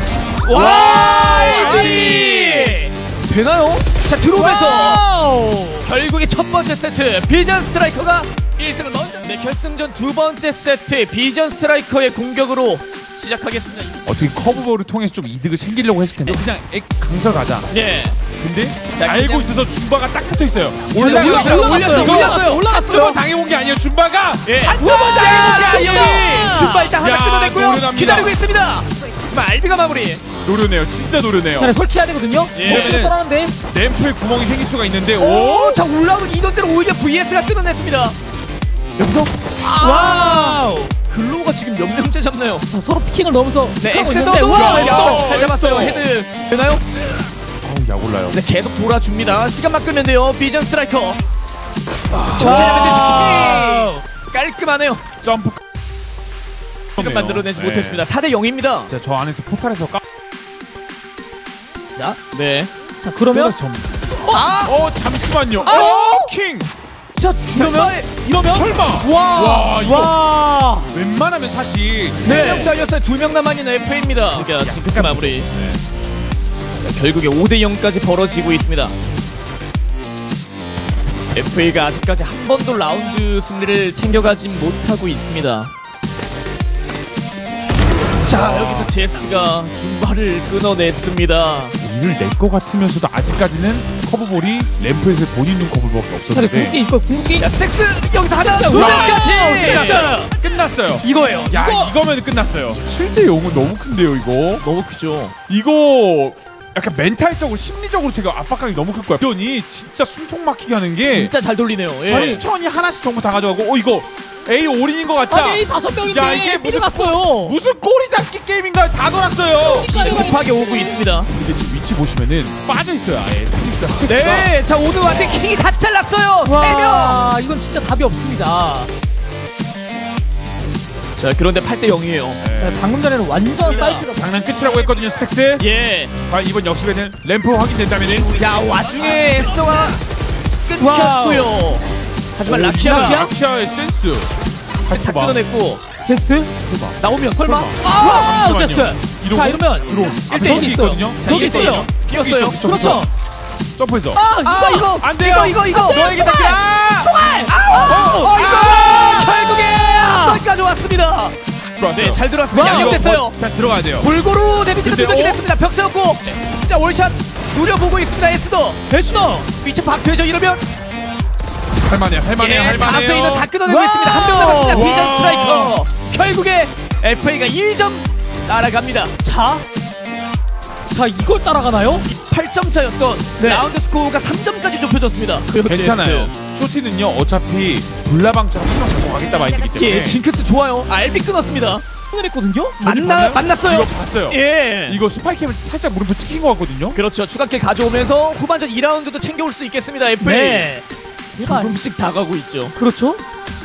와, 와, 알비! 되나요? 자, 들어오면서 와우. 결국에 첫 번째 세트 비전 스트라이커가 1승을 먼저 네, 결승전 두 번째 세트 비전 스트라이커의 공격으로 시작하겠습니다. 어떻게 커브볼을 통해서 좀 이득을 챙기려고 했을 텐데 그냥 액 강설 가자. 네. 근데 자, 알고 그냥- 있어서 준바가 딱 붙어 있어요. 올라- 올라가서 올라- 올렸어요, 이거 올렸어요. 올라갔어요. 한두번 당해본 게 아니에요. 준바가. 예. 와, 자, 진짜! 여기 준바 일단 하나 야, 끊어냈고요. 기다리고 있습니다. 하지만 알비가 마무리. 노려내요. 진짜 노려내요. 자, 설치해야 되거든요. 예. 예. 썰하는데 램프에 구멍이 생길 수가 있는데 오, 오. 자 올라오는 이던대로 오히려 VS가 끊어냈습니다. 여기서 와우. 글로우가 지금 몇 명째 잡나요? 자, 서로 피킹을 넣으면서 네, 엑스더도 잘 잡았어요. 헤드 되나요? 어우 약 올라요. 네, 계속 돌아줍니다. 시간만 돼요. 비전 스트라이커. 와우. 정체자면 깔끔하네요. 점프. 지금 만들어내지 네. 못했습니다. 4대 0입니다. 자, 저 안에서 포탈에서 까. 네. 자, 그러면 점. 아, 어 잠시만요. 아! 어 킹. 자 이러면 이러면 설마. 와. 와 와. 웬만하면 사실. 네. 명 잘렸어요. 두 명 남아 있는 FA입니다. 그러니까 징크스 마무리. 자, 결국에 5대 0까지 벌어지고 있습니다. FA가 아직까지 한 번도 라운드 승리를 챙겨가진 못하고 있습니다. 자 여기서 제스트가 중발을 끊어냈습니다. 이를 낼것 같으면서도 아직까지는 커브볼이 램프에서 본인 눈 커브볼밖에 자, 없었는데. 궁기 있고 궁기. 자 스택스 여기서 하나 와우, 명까지. 끝났어요. 끝났어요. 이거예요. 야 이거- 이거... 면 끝났어요. 7대 0은 너무 큰데요 이거. 너무 크죠. 이거 약간 멘탈적으로 심리적으로 제가 압박감이 너무 클 거야. 변이 진짜 숨통 막히게 하는 게 진짜 잘 돌리네요. 예. 천천히 하나씩 정보 다 가져가고 어 이거 A 올인인 것 같다. 아니 다섯 명인데 야, 이게 무슨- 갔어요. 무슨 꼬리 잡기 게임인가 다 돌았어요. 이제 급하게 오고 있습니다. 근데 지금 위치 보시면은 빠져 있어요 아예. 네, 자 오드한테 킹이 다 잘랐어요. 세 명. 와, 이건 진짜 답이 없습니다. 자 그런데 8대 0이에요. 네, 방금 전에는 완전 사이트가 장난 끝이라고 했거든요 스택스 예. 과연 이번 역습에는 램프 확인된다면은 야 와중에 에스더가 끊겼고요. 하지만 오, 라키아가 라키아의 센스 다 봐. 끊어냈고 제스트 나오면 설마 설마 아 잠시만요. 제스트 이러고? 자 이러면 드론 앞에 저기 저기 있어요. 있거든요 자, 저기 있어요. 뛰었어요. 그렇죠 점프해서 아 이거 아, 이거 안 돼요 이거 이거 이거 너에게 다 아! 총알 어 이거 결국에 여기까지 왔습니다. 들어왔어요. 네잘 들어왔습니다. 와, 양념됐어요. 자 들어가야 돼요 골고루 데미지가 근데, 누적이 어? 됐습니다. 벽 세웠고 자 월샷 노려보고 있습니다. 에스더 배수너 위치 박되죠 이러면 할만해요 할만해요 예, 할만해요 다수이는 다 끊어내고 와! 있습니다. 한 명 남았습니다. 와! 비전 스트라이커 결국에 FA가 1점 따라갑니다. 자 자 이걸 따라가나요? 8점 차였던 네. 라운드 스코어가 3점까지 좁혀졌습니다. 괜찮아요. 쇼티는요 어차피 불나방처럼 한명 가겠다 마인드기 때문에 예, 징크스 좋아요. 알비 끊었습니다. 했거든요 만나? 만났어요. 이거 봤어요 예. 이거 스파이캠을 살짝 물음표 찍힌 것 같거든요 그렇죠. 추가킬 가져오면서 후반전 2라운드도 챙겨올 수 있겠습니다. FA. 네 제발 조금씩 다가고 있죠. 그렇죠